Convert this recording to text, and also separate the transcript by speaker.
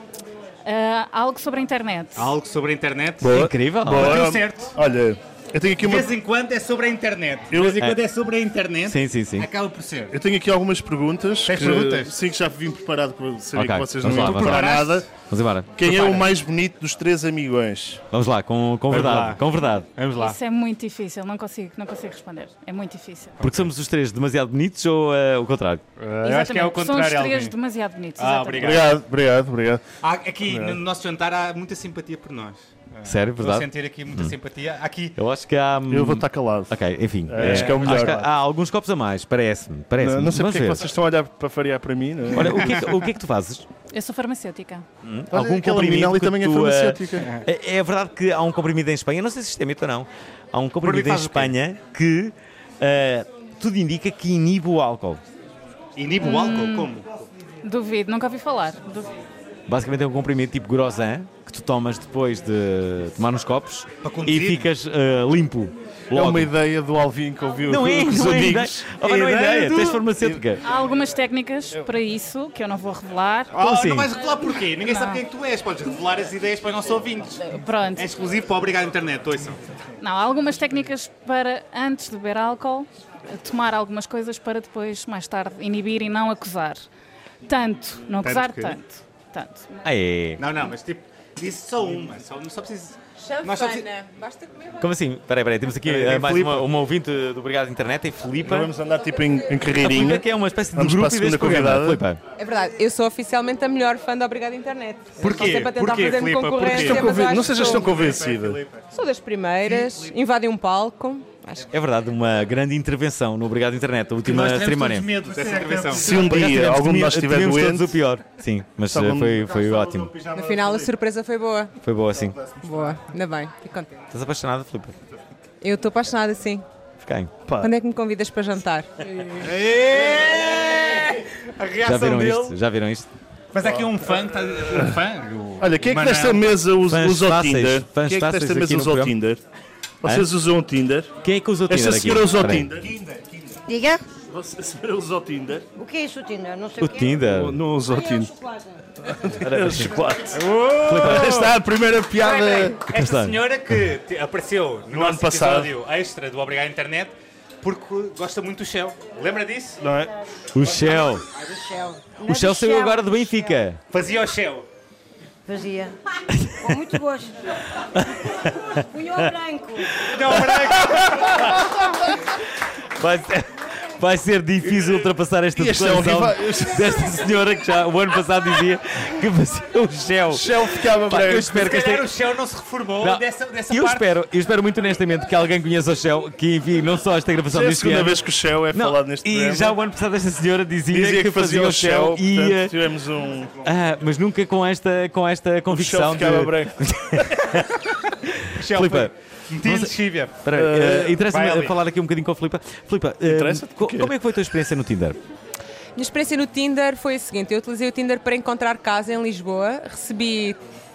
Speaker 1: Ah, algo sobre a internet.
Speaker 2: Algo sobre a internet.
Speaker 3: Boa.
Speaker 4: Incrível.
Speaker 3: Boa.
Speaker 2: Deu certo.
Speaker 3: Olha, eu tenho aqui
Speaker 2: De
Speaker 3: uma
Speaker 2: vez em quando é sobre a internet. De
Speaker 3: Eu-
Speaker 2: vez em quando é sobre a internet.
Speaker 4: Sim, sim, sim.
Speaker 2: Acaba por ser.
Speaker 3: Eu tenho aqui algumas perguntas.
Speaker 2: Tens
Speaker 3: que,
Speaker 2: perguntas?
Speaker 3: Sim, que já vim preparado para saber
Speaker 4: Ok,
Speaker 3: que vocês não
Speaker 4: vamos lá,
Speaker 3: iam
Speaker 4: vamos lá.
Speaker 3: preparar nada.
Speaker 4: Vamos embora.
Speaker 3: Quem é
Speaker 2: Prepara.
Speaker 3: o mais bonito dos três amigões?
Speaker 4: Vamos lá, com, com verdade.
Speaker 2: lá.
Speaker 4: Com verdade.
Speaker 2: Vamos lá.
Speaker 1: Isso é muito difícil, não consigo, não consigo responder. É muito difícil.
Speaker 4: Porque somos os três demasiado bonitos ou eh, o contrário?
Speaker 2: Eu acho que é o
Speaker 1: São os
Speaker 2: contrário,
Speaker 1: três
Speaker 2: Alvin.
Speaker 1: demasiado bonitos.
Speaker 2: Ah,
Speaker 1: exatamente.
Speaker 2: obrigado.
Speaker 3: Obrigado, obrigado, obrigado.
Speaker 2: Há- Ah, Aqui no nosso jantar há muita simpatia por nós. Ah,
Speaker 4: Sério,
Speaker 2: Estou a
Speaker 4: verdade?
Speaker 2: sentir aqui
Speaker 3: Hum.
Speaker 2: muita simpatia. Há Aqui,
Speaker 4: Eu acho que há. hum,
Speaker 3: Eu vou estar calado.
Speaker 4: Ok, enfim.
Speaker 3: É, acho que é o melhor.
Speaker 4: há, há alguns copos a mais, parece-me. Parece
Speaker 3: Não, não sei
Speaker 4: Vamos
Speaker 3: porque é que
Speaker 4: ver.
Speaker 3: vocês estão a olhar para farear para mim. Não é? Hum?
Speaker 4: Olha, o que, é que, o que é que tu fazes?
Speaker 1: Eu sou farmacêutica.
Speaker 3: Olha,
Speaker 4: algum
Speaker 3: aquela
Speaker 4: comprimido
Speaker 3: menina ali
Speaker 4: que
Speaker 3: também é
Speaker 4: tu, eh,
Speaker 3: farmacêutica.
Speaker 4: É, é verdade que há um comprimido em Espanha, não sei se isto é mito ou não, há um comprimido em
Speaker 2: faz o quê?
Speaker 4: Espanha que eh, tudo indica que inibe o álcool. Tipo
Speaker 2: inibe o álcool, como?
Speaker 1: Hum, Duvido, nunca ouvi falar. Duvido.
Speaker 4: Basicamente é um comprimido tipo grosan que tu tomas depois de tomar uns copos
Speaker 2: Para
Speaker 4: e
Speaker 2: conduzir.
Speaker 4: ficas eh, limpo.
Speaker 3: É
Speaker 4: logo.
Speaker 3: uma ideia do Alvin que ouviu
Speaker 4: Não é,
Speaker 3: com os
Speaker 4: não é ideia.
Speaker 3: amigos.
Speaker 4: Oh, mas não é
Speaker 2: É ideia
Speaker 4: ideia,
Speaker 2: do-
Speaker 4: tens farmacêutica.
Speaker 1: Há algumas técnicas para isso que eu não vou revelar.
Speaker 4: Como assim?
Speaker 2: Ah, Não vais revelar porquê? Ninguém sabe quem é que tu és. Podes revelar as ideias para os nossos ouvintes.
Speaker 1: Pronto.
Speaker 2: É exclusivo para obrigar a internet, ouçam.
Speaker 1: Não, há algumas técnicas para, antes de beber álcool, tomar algumas coisas para depois, mais tarde, inibir e não acusar. Tanto, não acusar
Speaker 2: que?
Speaker 1: tanto. Tanto.
Speaker 4: Ah, é.
Speaker 2: Não, não, mas tipo, disse só uma. Só, não só preciso. Nós só preciso-
Speaker 5: Chanfana. Basta comer mais.
Speaker 4: Como assim? Peraí, peraí, temos aqui
Speaker 3: Espera aí,
Speaker 4: eh, mais
Speaker 3: Filipa.
Speaker 4: uma, uma ouvinte do Obrigado Internet, é Filipa.
Speaker 3: é Não Vamos andar tipo em, em
Speaker 4: A Filipa
Speaker 3: carreirinha.
Speaker 4: que é uma espécie de
Speaker 3: Vamos
Speaker 4: grupo
Speaker 3: para a
Speaker 4: e deste
Speaker 3: segunda
Speaker 4: programa.
Speaker 3: convidada.
Speaker 4: Filipa.
Speaker 5: É verdade, eu sou oficialmente a melhor fã da Obrigada Internet.
Speaker 2: Porquê?
Speaker 5: Estão sempre a tentar
Speaker 2: Porquê,
Speaker 5: fazer-me
Speaker 2: Filipa? Porquê? Então,
Speaker 5: concorrência,
Speaker 3: Estão
Speaker 5: mas eu
Speaker 3: conven-
Speaker 5: acho
Speaker 3: Não sejas
Speaker 5: que
Speaker 3: tão
Speaker 5: sou,
Speaker 3: convencida.
Speaker 5: sou das primeiras, invadem um palco. Acho que
Speaker 4: É verdade, uma grande intervenção no Obrigado Internet, a última cerimónia.
Speaker 2: medo dessa intervenção.
Speaker 3: Se um
Speaker 4: Por acaso
Speaker 3: dia
Speaker 4: tivemos
Speaker 3: algum de nós
Speaker 4: temi-
Speaker 3: estiver
Speaker 4: tememos todos
Speaker 3: doente,
Speaker 4: o pior. Sim, mas
Speaker 3: Estavam-
Speaker 4: eh, foi, foi
Speaker 3: um
Speaker 4: ótimo.
Speaker 5: no final a surpresa foi boa.
Speaker 4: Foi boa assim.
Speaker 5: Boa, ainda bem, fico contente.
Speaker 4: Estás apaixonada, Filipe?
Speaker 5: Eu estou apaixonada, sim.
Speaker 4: Fiquei.
Speaker 3: pá,
Speaker 5: Quando é que me convidas para jantar?
Speaker 2: Êêê! A
Speaker 4: Já
Speaker 2: reação
Speaker 4: viram
Speaker 2: dele.
Speaker 6: É.
Speaker 4: isto? Já viram isto?
Speaker 2: é Mas há aqui tá- um fã, que está- um fã, o
Speaker 3: Olha, quem é que
Speaker 2: Manel.
Speaker 3: desta mesa usa,
Speaker 4: Fãs
Speaker 3: usa o
Speaker 4: fáceis,
Speaker 3: Tinder?
Speaker 4: fãs
Speaker 3: Quem é que
Speaker 4: fáceis
Speaker 3: desta mesa
Speaker 4: aqui no
Speaker 3: usa o
Speaker 4: programa.
Speaker 3: Tinder? Vocês usam o Tinder?
Speaker 4: Quem é que usa o Tinder
Speaker 3: Esta
Speaker 4: aqui?
Speaker 3: senhora usa o
Speaker 4: Espera aí.
Speaker 3: Tinder?
Speaker 7: Diga,
Speaker 3: Você a senhora usa o Tinder?
Speaker 7: o que é isso, Tinder? Não sei
Speaker 4: O
Speaker 7: que é.
Speaker 4: Tinder.
Speaker 3: Não usa o
Speaker 7: Ah, é um
Speaker 3: Tinder.
Speaker 7: chocolate.
Speaker 3: É o chocolate. Está a primeira piada.
Speaker 4: Está.
Speaker 2: Esta senhora que te- apareceu no,
Speaker 3: ano
Speaker 2: nosso
Speaker 3: passado.
Speaker 2: episódio extra do Obrigado Internet porque gosta muito do Shell. Lembra disso?
Speaker 3: Não é?
Speaker 4: O Shell.
Speaker 7: Ah, do Shell. Não é
Speaker 4: O
Speaker 7: do
Speaker 4: Shell saiu agora do
Speaker 7: do
Speaker 4: Benfica.
Speaker 2: Fazia o Shell.
Speaker 7: Shell. Fazia. Com muito gosto. Punhou branco.
Speaker 2: Não, branco.
Speaker 4: Vai ser, vai ser difícil ultrapassar esta
Speaker 3: Este é um
Speaker 4: declaração
Speaker 3: rival- este-
Speaker 4: desta senhora que já o ano passado dizia que fazia o Shell.
Speaker 3: Shell ficava
Speaker 4: Pá, eu
Speaker 3: branco.
Speaker 4: espero que
Speaker 2: Se
Speaker 4: esta
Speaker 2: calhar o Shell não se reformou
Speaker 4: Não,
Speaker 2: dessa, dessa
Speaker 4: eu
Speaker 2: parte.
Speaker 4: espero, eu espero muito honestamente que alguém conheça o Shell, que enfim, não só esta gravação
Speaker 3: Já é a
Speaker 4: deste
Speaker 3: segunda
Speaker 4: ano.
Speaker 3: vez que o Shell é
Speaker 4: Não,
Speaker 3: falado neste
Speaker 4: e
Speaker 3: programa.
Speaker 4: já o ano passado esta senhora dizia,
Speaker 3: Dizia que fazia o Shell,
Speaker 4: e
Speaker 3: portanto
Speaker 4: eh,
Speaker 3: tivemos um...
Speaker 4: ah, mas nunca com esta com esta
Speaker 3: O Shell
Speaker 4: convicção de
Speaker 3: ficava branco.
Speaker 4: Filipa,
Speaker 2: Metia lexívia.
Speaker 4: espera aí, eh, interessa-me
Speaker 2: vai ali.
Speaker 4: falar aqui um bocadinho com a Filipa. Filipa, eh,
Speaker 3: Interessa-te
Speaker 4: co-
Speaker 3: porquê?
Speaker 4: como é que foi a tua experiência no Tinder?
Speaker 5: Minha experiência no Tinder foi a seguinte: eu utilizei o Tinder para encontrar casa em Lisboa, recebi